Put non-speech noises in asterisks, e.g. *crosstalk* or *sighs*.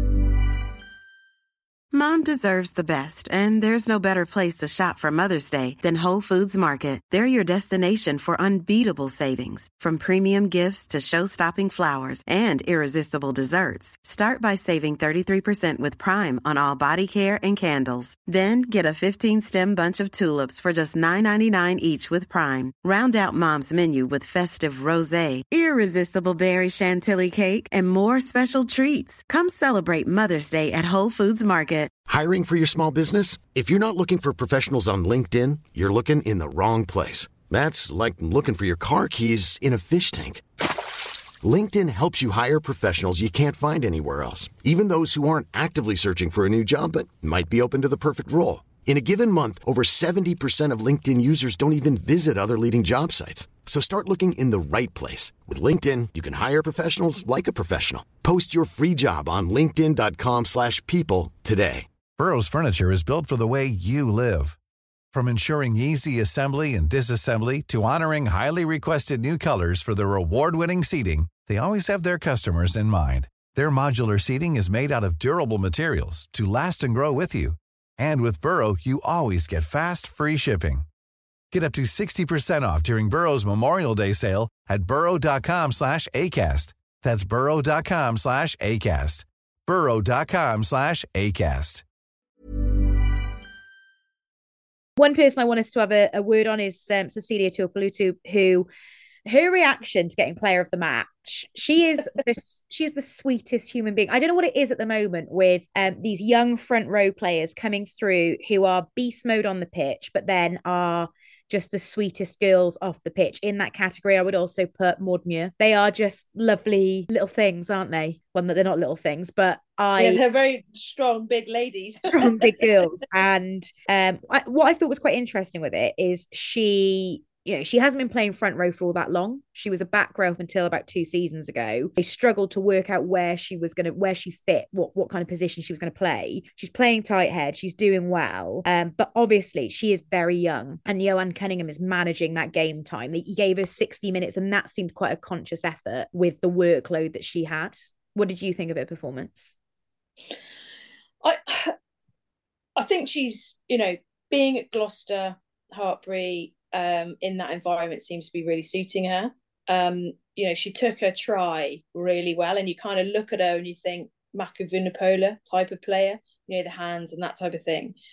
Mom deserves the best, and there's no better place to shop for Mother's Day than Whole Foods Market. They're your destination for unbeatable savings, from premium gifts to show-stopping flowers and irresistible desserts. Start by saving 33% with Prime on all body care and candles. Then get a 15-stem bunch of tulips for just $9.99 each with Prime. Round out Mom's menu with festive rosé, irresistible berry chantilly cake, and more special treats. Come celebrate Mother's Day at Whole Foods Market. Hiring for your small business? If you're not looking for professionals on LinkedIn, you're looking in the wrong place. That's like looking for your car keys in a fish tank. LinkedIn helps you hire professionals you can't find anywhere else, even those who aren't actively searching for a new job but might be open to the perfect role. In a given month, over 70% of LinkedIn users don't even visit other leading job sites. So start looking in the right place. With LinkedIn, you can hire professionals like a professional. Post your free job on linkedin.com slash people today. Burrow's furniture is built for the way you live. From ensuring easy assembly and disassembly to honoring highly requested new colors for their award-winning seating, they always have their customers in mind. Their modular seating is made out of durable materials to last and grow with you. And with Burrow, you always get fast, free shipping. Get up to 60% off during Burrow's Memorial Day sale at burrow.com slash ACAST. That's burrow.com slash ACAST. burrow.com slash ACAST. One person I want us to have a, a word on is um, Cecilia Tuipulotu, who her reaction to getting player of the match she is *laughs* this she is the sweetest human being i don't know what it is at the moment with um, these young front row players coming through who are beast mode on the pitch but then are just the sweetest girls off the pitch. In that category i would also put Maud Muir. They are just lovely little things aren't they? Well they're not little things but I yeah, they're very strong big ladies. *laughs* Strong big *laughs* girls. And um I, what i thought was quite interesting with it is she you know, she hasn't been playing front row for all that long. She was a back row up until about two seasons ago. They struggled to work out where she was going to, where she fit, what what kind of position she was going to play. She's playing tight head. She's doing well. Um, but obviously she is very young, and Ioan Cunningham is managing that game time. He gave her sixty minutes, and that seemed quite a conscious effort with the workload that she had. What did you think of her performance? I *sighs* I think she's, you know, being at Gloucester, Hartpury, um, in that environment seems to be really suiting her. Um, you know, she took her try really well, and you kind of look at her and you think Mako Vunipola type of player, you know, the hands and that type of thing.